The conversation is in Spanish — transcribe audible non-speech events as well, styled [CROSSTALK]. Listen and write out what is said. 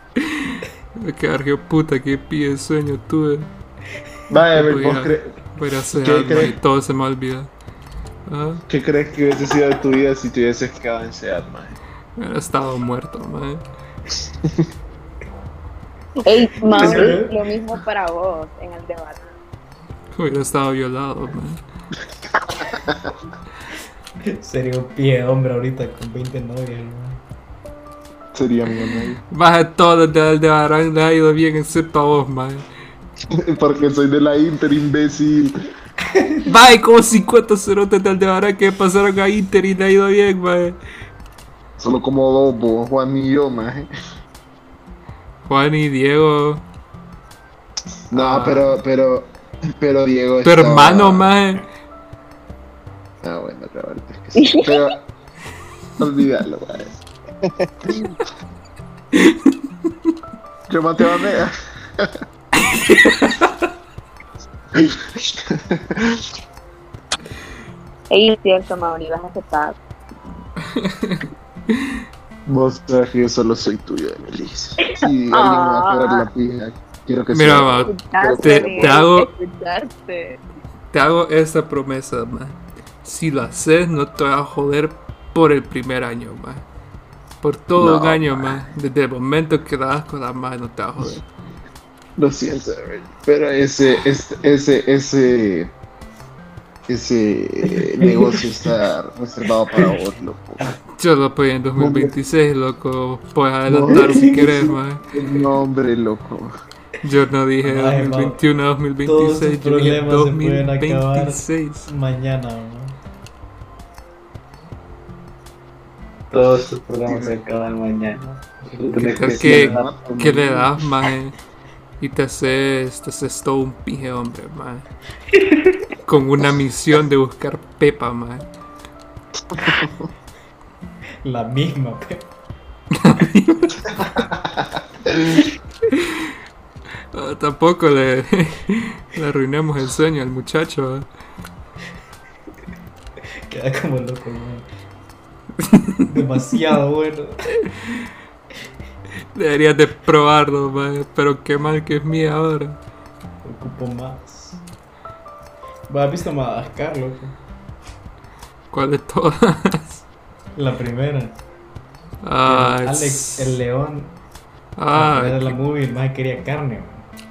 Me quedar que puta, qué pie de sueño tuve. Vaya, No me podía. puedo cre- Voy a ir a hacer ¿Qué algo y crees? todo se me olvida. Ah, ¿Qué crees que hubiese sido de tu vida si te hubieses quedado en SEAT, man? hubiera estado muerto, man. Ey, Mau, Sí. lo mismo para vos en el debate. Hubiera estado violado, man. Sería un pie de hombre ahorita con 20 novias, man. Sería mi honor. Más a todos los de Aldebarán le ha ido bien, excepto a vos, man. [LAUGHS] Porque soy de la Inter, imbécil. Bye, como 50 cerotes de Aldebarán que pasaron a Inter y le ha ido bien, man. Solo como dos, vos, Juan y yo, man. Juan y Diego, No, Ah. pero, pero, pero Diego tu estaba- hermano, man. Ah, bueno, cabal, es que sí. Pero, olvídalo, man. Yo maté a Nea. Ey, cierto, Mau, ni vas a aceptar. Vos sabes que yo solo soy tuyo, Emily. Si alguien me va a quebrar la pija, quiero que Mira, sea- va, Escuchaste, te Miguel, hago- Escuchaste. Te hago esta promesa, man. Si lo haces, no te voy a joder por el primer año, man. Por todo No, un año, man. man. Desde el momento que das con la mano, no te voy a joder. Lo siento, Evelyn, pero ese, es- ese, ese, ese eh, negocio está reservado para vos, loco. Yo lo pedí en 2026, loco. Puedes adelantar [LAUGHS] si quieres, man. No, hombre, loco. Yo no dije Ay, ma. 2021 Todos tus 2026, yo dije problemas se pueden acabar. 2026. Mañana, man. Todos sus programas se acaban mañana. Tenés ¿Qué- ser qué- rato, ¿Qué man. le das, man? Y te haces, te haces todo un pije hombre, man. Con una misión de buscar Pepa, man. La misma, [LAUGHS] pe. Ah, tampoco le, [LAUGHS] le arruinamos el sueño al muchacho. ¿eh? Queda como loco, man. Demasiado bueno. Deberías de probarlo, man, pero qué mal que es mía ahora. Ocupo más. ¿Has visto Madagascar, loco? ¿Cuál de todas? La primera. [LAUGHS] Ah, Alex, el león. Ah, Era la movie, el maje quería carne. man.